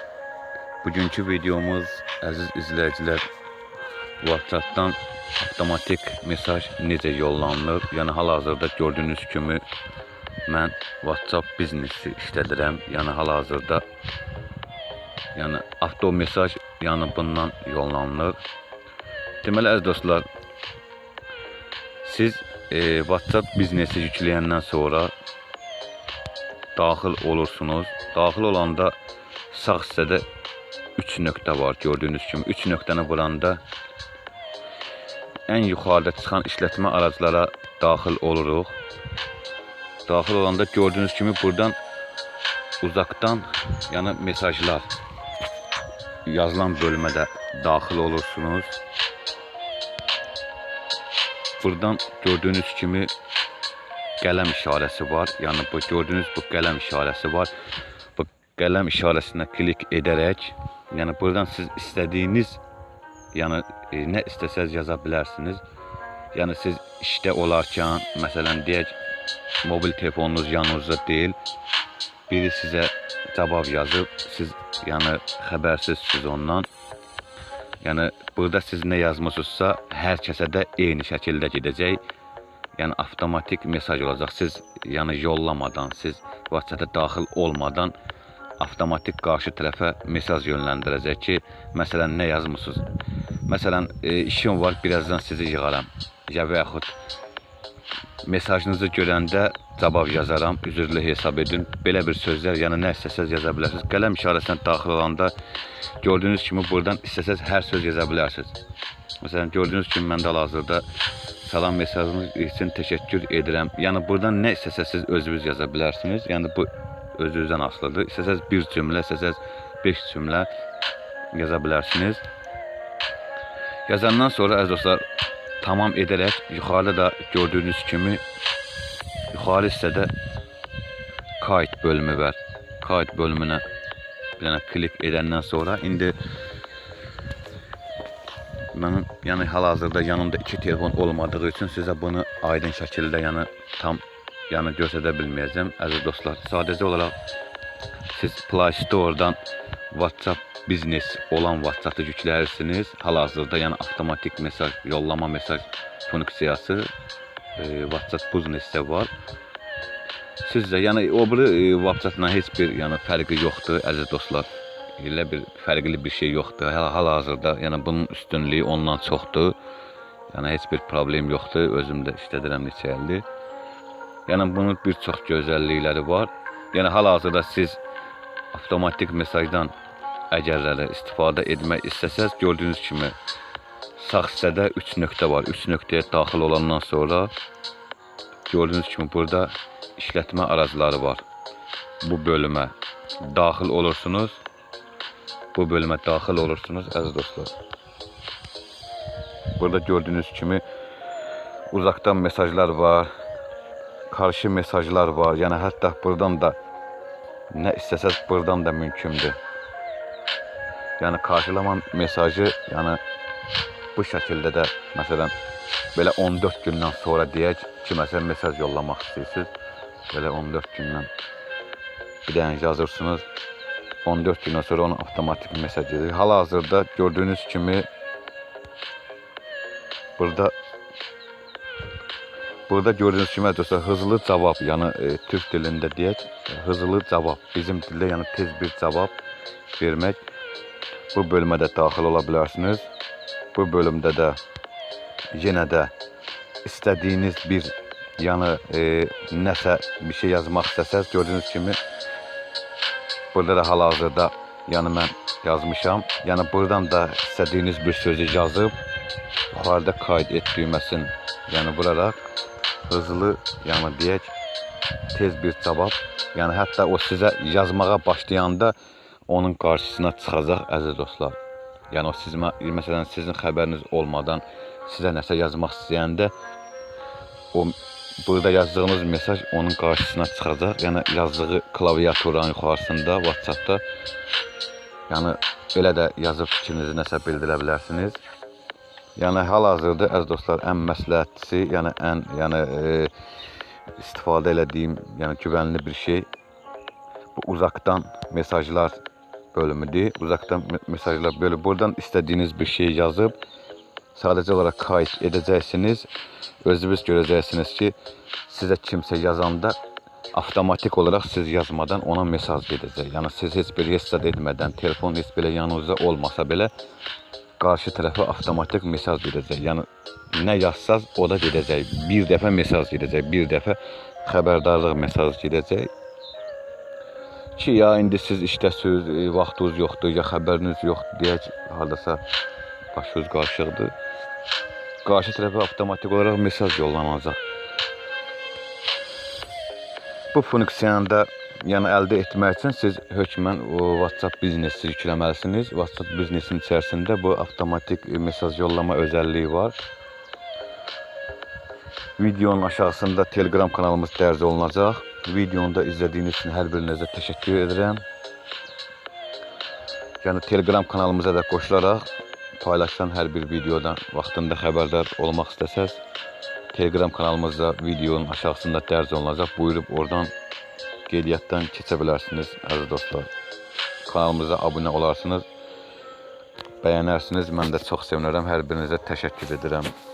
Bugünkü videomuz, əziz izləyicilər, WhatsApp-dan avtomatik mesaj necə yollanılır? Yəni hal-hazırda gördüyünüz kimi mən WhatsApp biznesi işlədirəm. Yəni hal-hazırda yəni avto mesaj yəni bundan yollanılır. Deməli əziz dostlar, siz e, WhatsApp biznesi yükləyəndən sonra daxil olursunuz. Daxil olanda sağ hissədə 3 nöqtə var gördüyünüz kimi. 3 nöqtəni vuranda ən yuxarıda çıxan işlətmə aracılara daxil oluruq. Daxil olanda gördüyünüz kimi buradan uzaqdan yəni mesajlar yazılan bölmədə daxil olursunuz. Buradan gördüyünüz kimi qələm işarəsi var. Yəni bu gördüyünüz bu qələm işarəsi var. Bu qələm işarəsinə klik edərək, yəni buradan siz istədiyiniz, yəni e, nə istəsəz yaza bilərsiniz. Yəni siz işdə olarkən, məsələn deyək, mobil telefonunuz yanınızda deyil, biri sizə cavab yazıb, siz yəni xəbərsizsiniz ondan. Yəni burada siz nə yazmısınızsa, hər kəsə də eyni şəkildə gedəcək yəni avtomatik mesaj olacaq. Siz yəni yollamadan, siz WhatsApp-a daxil olmadan avtomatik qarşı tərəfə mesaj yönləndirəcək ki, məsələn nə yazmısınız? Məsələn, e, işim var, birazdan sizi yığaram. Ya və yaxud mesajınızı görəndə cavab yazaram, üzrlü hesab edin. Belə bir sözlər, yəni nə istəsəz yaza bilərsiniz. Qələm işarəsinə daxil olanda gördüyünüz kimi buradan istəsəz hər söz yaza bilərsiniz. Məsələn, gördüyünüz kimi məndə hal-hazırda salam mesajınız üçün təşəkkür edirəm. Yəni buradan nə istəsəz siz özünüz yaza bilərsiniz. Yəni bu özünüzdən asılıdır. İstəsəz bir cümlə, istəsəz 5 cümlə yaza bilərsiniz. Yazandan sonra əziz dostlar tamam edərək yuxarıda da gördüyünüz kimi yuxarı hissədə kayıt bölümü var. Kayıt bölümünə bir dənə klik edəndən sonra indi Mənim yəni hal-hazırda yanımda iki telefon olmadığı üçün sizə bunu aydın şəkildə yəni tam yəni göstərə bilməyəcəm əziz dostlar. Sadəcə olaraq siz Play Store-dan WhatsApp biznes olan WhatsApp-ı yükləyirsiniz. Hal-hazırda yəni avtomatik mesaj yollama mesaj funksiyası e, WhatsApp biznesdə var. Sizcə yəni o biri e, WhatsApp-la heç bir yəni fərqi yoxdur əziz dostlar elə bir fərqli bir şey yoxdur. Hal-hazırda yəni bunun üstünlüyü ondan çoxdur. Yəni heç bir problem yoxdur. Özüm də işlədirəm neçə ildir. Yəni bunun bir çox gözəllikləri var. Yəni hal-hazırda siz avtomatik mesajdan əgərləri istifadə etmək istəsəz, gördüyünüz kimi sağ hissədə 3 nöqtə var. 3 nöqtəyə daxil olandan sonra gördüyünüz kimi burada işlətmə aracıları var. Bu bölümə daxil olursunuz bu bölümə daxil olursunuz əziz dostlar. Burada gördüyünüz kimi uzaqdan mesajlar var, karşı mesajlar var. Yəni hətta buradan da nə istəsəz buradan da mümkündür. Yəni qarşılama mesajı, yəni bu şəkildə də məsələn belə 14 gündən sonra deyək ki, məsələn mesaj yollamaq istəyirsiniz. Belə 14 gündən bir dənə yazırsınız. 14 gündən sonra onu avtomatik mesaj gedir. Hal-hazırda gördüyünüz kimi burada burada gördüyünüz kimi dostlar hızlı cavab, yəni e, türk dilində deyək, hızlı cavab. Bizim dildə yəni tez bir cavab vermək. Bu bölmədə daxil ola bilərsiniz. Bu bölümdə də yenə də istədiyiniz bir yəni e, nəsə bir şey yazmaq istəsəz gördüyünüz kimi Burada da hal-hazırda mən yazmışam. Yəni buradan da istədiyiniz bir sözü yazıb yuxarıda kayd et düyməsin yəni vuraraq hızlı, yəni deyək tez bir cavab. Yəni hətta o sizə yazmağa başlayanda onun qarşısına çıxacaq əziz dostlar. Yəni o sizmə məsələn sizin xəbəriniz olmadan sizə nəsə yazmaq istəyəndə o burada yazdığınız mesaj onun qarşısına çıxacaq. Yəni yazdığı klaviaturun yuxarısında WhatsApp-da yəni belə də yazıb fikrinizi nəsə bildirə bilərsiniz. Yəni hal-hazırda əziz dostlar ən məsləhətlisi, yəni ən yəni e, istifadə elədiyim, yəni güvənli bir şey Bu uzaktan mesajlar bölümüdür. Uzaktan me- mesajlar bölümü. Buradan istediğiniz bir şey yazıp sadece olarak kayıt edeceksiniz. Özünüz göreceksiniz ki size kimse yazanda avtomatik olarak siz yazmadan ona mesaj gedəcək. Yəni siz heç bir hesab etmədən, telefon heç belə yanınızda olmasa belə qarşı tərəfə avtomatik mesaj gedəcək. Yəni nə yazsaz o da gedəcək. Bir dəfə mesaj gedəcək, bir dəfə xəbərdarlıq mesajı gedəcək. Ki ya indi siz işdəsiz, e, vaxtınız yoxdur, ya xəbəriniz yoxdur deyə hardasa başınız qarışıqdır. Qarşı tərəfə avtomatik olaraq mesaj yollanacaq. Bu funksiyonu da yəni əldə etmək üçün siz hökmən WhatsApp biznesi yükləməlisiniz. WhatsApp biznesin içərisində bu avtomatik mesaj yollama özəlliyi var. Videonun aşağısında Telegram kanalımız dərc olunacaq. Videonu da izlədiyiniz üçün hər birinizə təşəkkür edirəm. Yəni Telegram kanalımıza da qoşularaq paylaşılan hər bir videodan vaxtında xəbərdar olmaq istəsəz Telegram kanalımızda videonun aşağısında dərc olunacaq. Buyurub oradan qeydiyyatdan keçə bilərsiniz əziz dostlar. Kanalımıza abunə olarsınız. Bəyənərsiniz. Mən də çox sevinərəm. Hər birinizə təşəkkür edirəm.